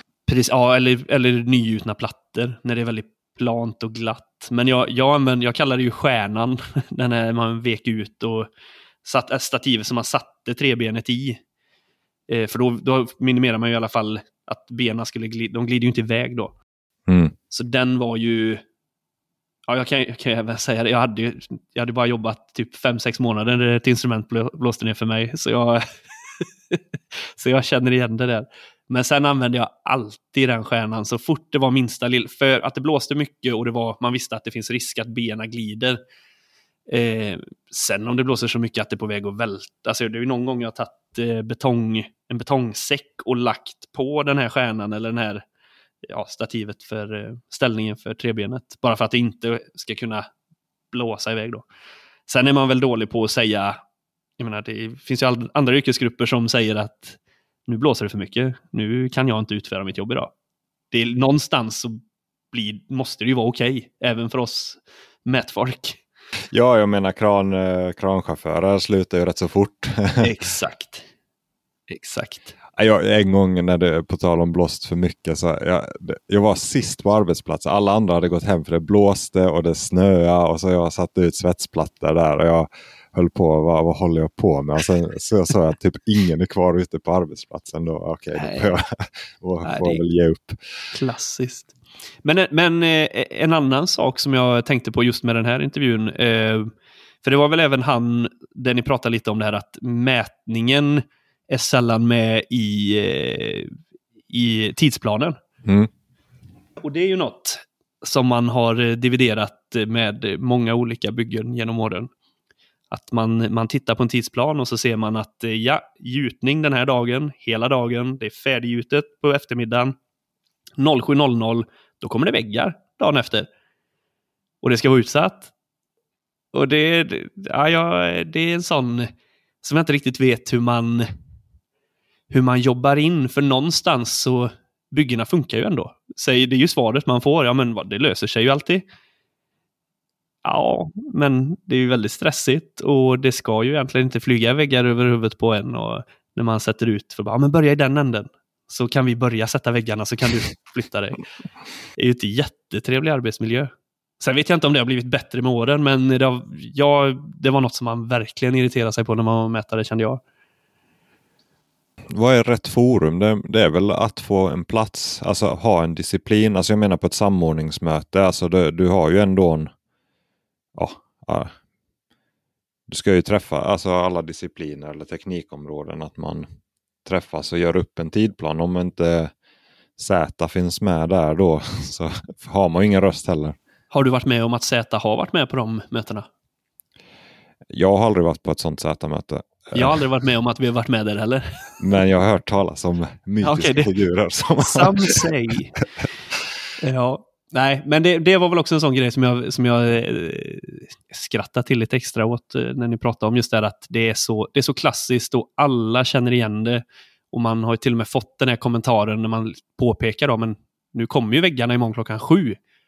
Precis, ja, eller, eller nygjutna plattor när det är väldigt plant och glatt. Men jag, jag, använder, jag kallar det ju stjärnan, den här man vek ut och satt, äh, stativet som man satte trebenet i. Eh, för då, då minimerar man ju i alla fall att benen skulle glida, de glider ju inte iväg då. Mm. Så den var ju... Ja, jag kan, jag kan även säga det. Jag hade, jag hade bara jobbat typ 5-6 månader när ett instrument blå, blåste ner för mig. Så jag, så jag känner igen det där. Men sen använde jag alltid den stjärnan så fort det var minsta lill... För att det blåste mycket och det var, man visste att det finns risk att benen glider. Eh, sen om det blåser så mycket att det är på väg att välta. Alltså, det är ju någon gång jag har tagit eh, betong, en betongsäck och lagt på den här stjärnan eller den här ja, stativet för eh, ställningen för trebenet. Bara för att det inte ska kunna blåsa iväg då. Sen är man väl dålig på att säga, jag menar det finns ju andra yrkesgrupper som säger att nu blåser det för mycket, nu kan jag inte utföra mitt jobb idag. Det är, någonstans så blir, måste det ju vara okej, även för oss mätfolk. Ja, jag menar kran, eh, kranchaufförer slutar ju rätt så fort. Exakt. Exakt. Ja, Jag, en gång när det på tal om blåst för mycket. Så jag, jag var sist på arbetsplatsen. Alla andra hade gått hem för det blåste och det snöade. Och så jag satte ut svetsplattor där. Och jag höll på. Vad, vad håller jag på med? Och sen så jag sa att typ ingen är kvar ute på arbetsplatsen. Då. Okej, då får jag, får Nej, får jag väl ge upp. Klassiskt. Men, men eh, en annan sak som jag tänkte på just med den här intervjun. Eh, för det var väl även han, där ni pratade lite om det här att mätningen är sällan med i, eh, i tidsplanen. Mm. Och det är ju något som man har dividerat med många olika byggen genom åren. Att man, man tittar på en tidsplan och så ser man att eh, ja, gjutning den här dagen, hela dagen, det är färdiggjutet på eftermiddagen. 07.00, då kommer det väggar dagen efter. Och det ska vara utsatt. Och det, ja, ja, det är en sån som jag inte riktigt vet hur man, hur man jobbar in. För någonstans så, byggena funkar ju ändå. Säg, det är ju svaret man får, ja men det löser sig ju alltid. Ja, men det är ju väldigt stressigt och det ska ju egentligen inte flyga väggar över huvudet på en. Och när man sätter ut för bara, ja, men börja i den änden. Så kan vi börja sätta väggarna så kan du flytta dig. Det är ju inte jättetrevlig arbetsmiljö. Sen vet jag inte om det har blivit bättre med åren, men det, har, ja, det var något som man verkligen irriterade sig på när man var mätare, kände jag. Vad är rätt forum? Det, det är väl att få en plats, alltså ha en disciplin. Alltså jag menar på ett samordningsmöte. Alltså det, du har ju ändå en... Ja, ja, du ska ju träffa alltså alla discipliner eller teknikområden. Att man träffas och gör upp en tidplan. Om inte Z finns med där då så har man ju ingen röst heller. Har du varit med om att Z har varit med på de mötena? Jag har aldrig varit på ett sånt Z-möte. Jag har aldrig varit med om att vi har varit med där heller. Men jag har hört talas om mytiska Okej, det- figurer. Som Some say. Ja, nej, men det, det var väl också en sån grej som jag, som jag eh, skrattade till lite extra åt eh, när ni pratade om just det här att det är, så, det är så klassiskt och alla känner igen det. Och man har ju till och med fått den här kommentaren när man påpekar då, men nu kommer ju väggarna imorgon klockan sju.